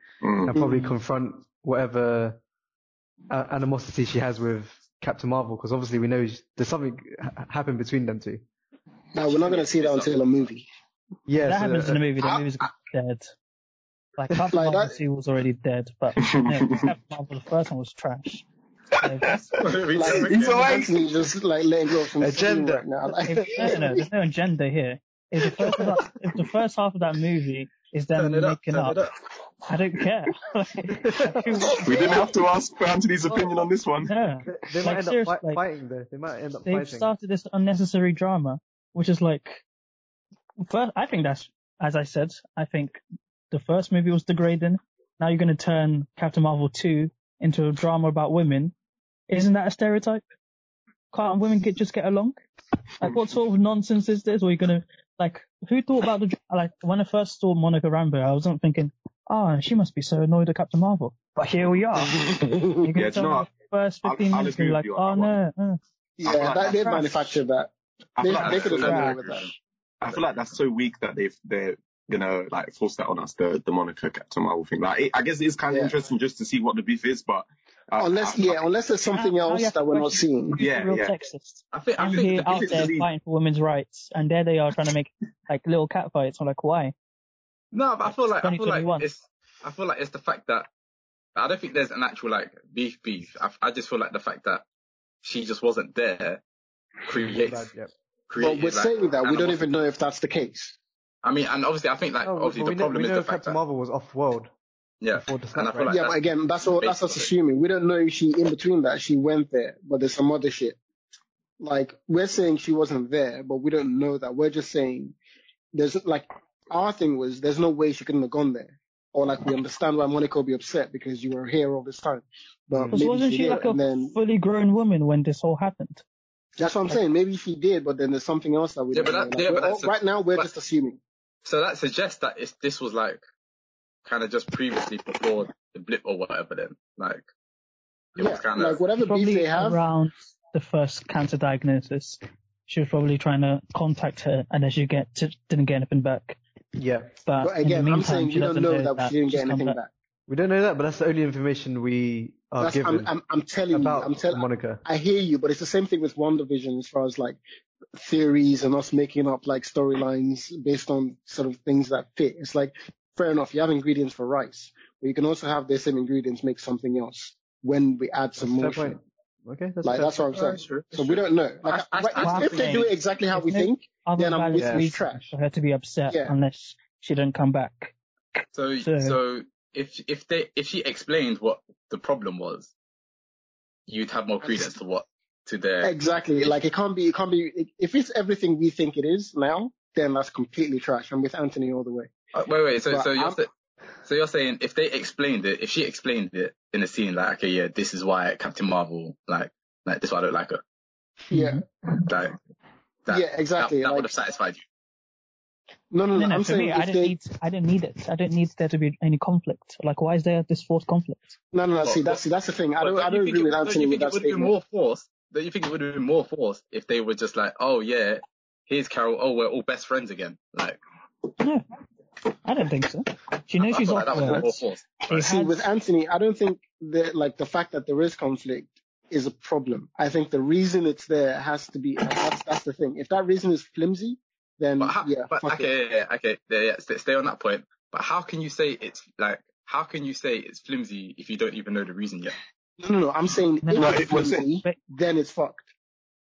Mm. and probably confront whatever uh, animosity she has with Captain Marvel. Because obviously, we know there's something ha- happened between them two. No, we're not gonna see that until a movie. Yeah, that so, happens in the movie. The I- movie's dead. Like Captain Like Marvel that- 2 was already dead, but you know, Captain Marvel the first one was trash. So that's- Like, He's alright. Just like letting go of some Agenda. right now. Like, if, no, no, no, there's no agenda here. If the first half, if the first half of that movie is them turn it up, making up, up. I don't care. We didn't have to ask for Anthony's opinion on this one. No, they might Like, end up fi- like, fighting though. They might end up fighting. they've fighting. started this unnecessary drama, which is like, first, I think that's, as I said, I think the first movie was degrading. Now you're going to turn Captain Marvel 2 into a drama about women. Isn't that a stereotype? Can't women get, just get along? Like, what sort of nonsense is this? Or are you going to, like, who thought about the, like, when I first saw Monica Rambeau, I wasn't thinking, oh, she must be so annoyed at Captain Marvel. But here we are. You're going Yeah, to tell you know me first I'll- 15 I'll minutes, agree you're like, you oh no. uh." yeah, that, they've manufactured that. They, like they could have done away bad. with that. I feel like that's so weak that they've they're gonna like force that on us the the Monica Captain Marvel thing. Like it, I guess it is kind of Yeah. interesting just to see what the beef is, but uh, Unless, I- yeah, unless there's something Now- now else that we're not seeing. Yeah, real yeah. sexist. I think, I I'm think here the out biggest there lead- fighting for women's rights, and there they are trying to make like little cat fights. I'm like, why? No, but I feel like I feel like it's I feel like it's the fact that I don't think there's an actual like beef beef. I, I just feel like the fact that she just wasn't there creates Bad, yeah. But we're like, saying that we don't even know if that's the case. I mean, and obviously, I think like No, obviously the know, problem we is the fact Captain that Marvel was off world yeah, and I feel like yeah, but again, that's all. That's us assuming. We don't know if she in between that she went there, but there's some other shit. Like we're saying she wasn't there, but we don't know that. We're just saying there's like our thing was there's no way she couldn't have gone there, or like we understand why Monica will be upset because you were here all this time. But maybe wasn't she, she like a then fully grown woman when this all happened? that's what I'm saying. Maybe she did, but then there's something else that we. Yeah, but, that, like, yeah, but all, a- right now we're but- just assuming. so that suggests that it's this was like kind of just previously before the blip or whatever. Then like it Yeah, was kind of like whatever beef Probably they have. around the first cancer diagnosis. She was probably trying to contact her, and then she get to, didn't get anything back. Yeah, But, But again, the I'm saying she we don't doesn't know that she didn't get come anything back. back. we don't know that, but that's the only information we are That's, given I'm, I'm, I'm telling you, about I'm telling. Monica. I hear you, but it's the same thing with WandaVision as far as like theories and us making up like storylines based on sort of things that fit. It's like, fair enough, you have ingredients for rice, but you can also have the same ingredients make something else when we add some Fair motion. Point. Okay, that's Like that's what I'm saying. That's true, So that's we don't know. Like, I- I- right, I if, if they do it exactly how we no think, Other Then I'm valid with you, trash. for her to be upset Yeah. unless she didn't come back. So, So- so if if they if she explained what the problem was, you'd have more credence to what to their. Exactly. Like it can't be. It can't be. If it's everything we think it is now, then that's completely trash. I'm with Anthony all the way. Uh, wait, wait. So, But so you're I'm- sa- so you're saying if they explained it, if she explained it in a scene, like, okay, yeah, this is why Captain Marvel, like, like this is why I don't like her, Yeah. like, that, yeah. Exactly. that, that like, would have satisfied you. no, no, no. No, no, I'm for me, I if didn't they. need, I didn't need it. I didn't need there to be any conflict. Like, why is there this forced conflict? No, no, no. See, that's see, that's the thing. I But don't. I don't think agree it- with Anthony with think it that would have been statement. more force? Don't you think it would have been more force if they were just like, oh yeah, here's Carol, oh we're all best friends again, like. No, I don't think so. She knows she's feel off like that would have been more words. force. See, had- with Anthony, I don't think that like the fact that there is conflict is a problem. I think the reason it's there has to be. That's that's the thing. If that reason is flimsy, then But, how, yeah, but fuck it. okay, yeah, yeah, okay, yeah, yeah, stay, stay on that point. But how can you say it's like, how can you say it's flimsy if you don't even know the reason yet? No, no, no. I'm saying No, if no, it's flimsy, but- then it's fucked.